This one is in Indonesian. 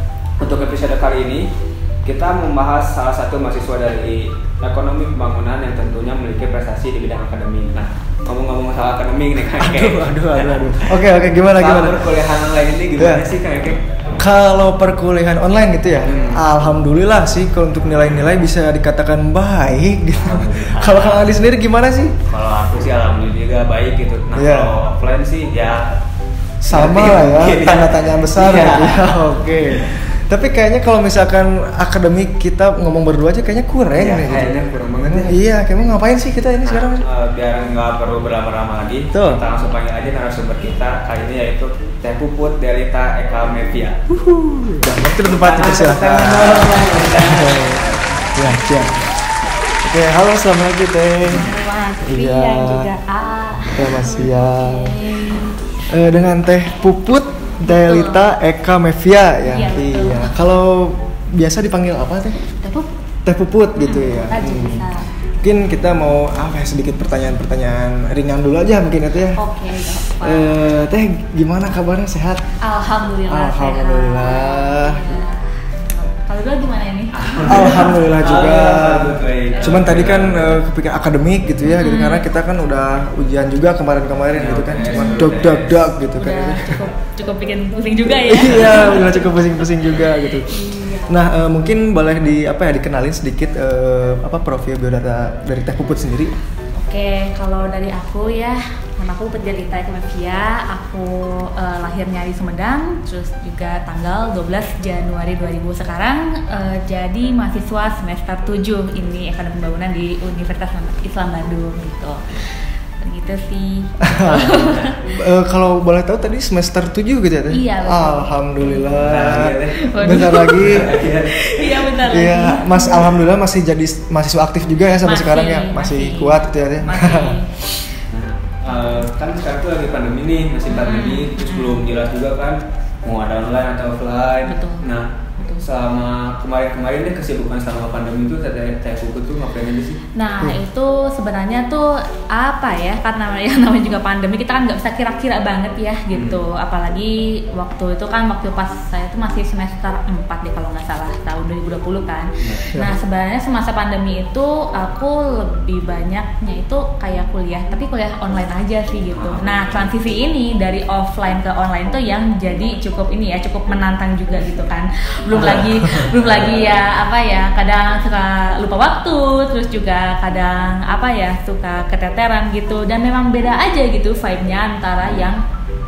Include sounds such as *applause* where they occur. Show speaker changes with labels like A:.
A: untuk episode kali ini kita membahas salah satu mahasiswa dari ekonomi pembangunan yang tentunya memiliki prestasi di bidang akademik. Nah, ngomong-ngomong soal akademik nih kan
B: Aduh, aduh, aduh, aduh. Oke, oke, gimana, gimana?
A: Perkuliahan online ini gimana
B: Ya.
A: sih Kang Eke?
B: Kalau perkuliahan online gitu ya,
A: Hmm.
B: alhamdulillah sih kalau untuk nilai-nilai bisa dikatakan baik gitu. kalau Kang Adi sendiri gimana sih?
A: Kalau aku sih alhamdulillah juga baik gitu. Nah,
B: Iya.
A: kalau offline sih ya
B: Sama lah ya,
A: Iya.
B: tanda tanya besar
A: Iya.
B: gitu ya. Oke. Tapi kayaknya kalau misalkan akademik kita ngomong berdua aja kayaknya kurang
A: Iya,
B: nih. gitu.
A: kayaknya kurang banget ya.
B: Iya, kayak mau ngapain sih kita ini sekarang?
A: Eh, biar nggak perlu berlama-lama lagi,
B: Betul.
A: kita langsung panggil aja narasumber kita kali ini yaitu Teh Puput Delita Eka Mevia.
B: Udah, itu tempat itu silahkan. Ya, siap. Oke, halo selamat pagi Teh. Iya.
C: Juga A.
B: Selamat siang. Eh, dengan Teh Puput Delita Eka Mevia ya.
C: Iya.
B: Iya. Kalau biasa dipanggil apa Teh?
C: Tapi
B: Teh Puput gitu ya.
C: Lanjut
B: Hmm. Mungkin kita mau apa ya sedikit pertanyaan-pertanyaan ringan dulu aja mungkin itu ya.
C: Oke, apa-apa.
B: Eh, Teh gimana kabarnya sehat?
C: Alhamdulillah.
B: Alhamdulillah.
C: sehat. Iya. Kalau dulu gimana ini?
B: Alhamdulillah juga.
A: Alhamdulillah.
B: Cuman tadi kan eh, kepikiran akademik gitu ya, gitu
C: Hmm.
B: karena kita kan udah ujian juga kemarin-kemarin gitu kan, cuman dog dog dog gitu kan.
C: Udah cukup cukup bikin pusing juga ya.
B: Iya, udah cukup pusing-pusing juga gitu. Nah, eh, mungkin boleh di apa ya dikenalin sedikit eh, apa profil biodata dari Teh Puput sendiri.
C: Oke, kalau dari aku ya, nama aku Pedelita Ekmevia, aku eh, lahirnya di Sumedang, terus juga tanggal 12 Januari 2000 sekarang eh, jadi mahasiswa semester 7 ini Ekonomi Pembangunan di Universitas Islam Bandung gitu. Gitu sih. *laughs*
B: Eh, kalau boleh tahu tadi semester 7 gitu ya?
C: Iya, betul.
B: Alhamdulillah.
A: Bentar lagi ya. *laughs*
B: Bentar.
C: Iya bentar lagi.
B: Iya, Mas alhamdulillah masih jadi mahasiswa aktif juga ya sampai
C: Masih,
B: sekarang ya. Masih,
C: masih.
B: kuat gitu ya.
C: Masih. *laughs*
A: Eh, kan sekarang tuh lagi pandemi nih, masih pandemi,
C: Hmm.
A: terus belum jelas juga kan mau ada online atau offline.
C: Betul.
A: Nah,
C: Betul.
A: Selama kemarin-kemarin deh kesibukan selama pandemi itu Teh Teh Puput tuh ngapain aja sih?
C: Nah
B: Hmm.
C: itu sebenarnya tuh apa ya karena *laughs* yang namanya juga pandemi kita kan nggak bisa kira-kira banget ya gitu
A: Hmm.
C: apalagi waktu itu kan waktu pas saya tuh masih semester 4 deh kalau nggak salah tahun 2020 kan.
B: Ya.
C: nah sebenarnya semasa pandemi itu aku lebih banyaknya itu kayak kuliah tapi kuliah online aja sih gitu.
A: Ah.
C: nah transisi ini dari offline ke online tuh yang jadi cukup ini ya cukup menantang juga gitu kan. Belum lagi belum lagi ya apa ya kadang suka lupa waktu terus juga kadang apa ya suka keteteran gitu. Dan memang beda aja gitu vibe-nya antara yang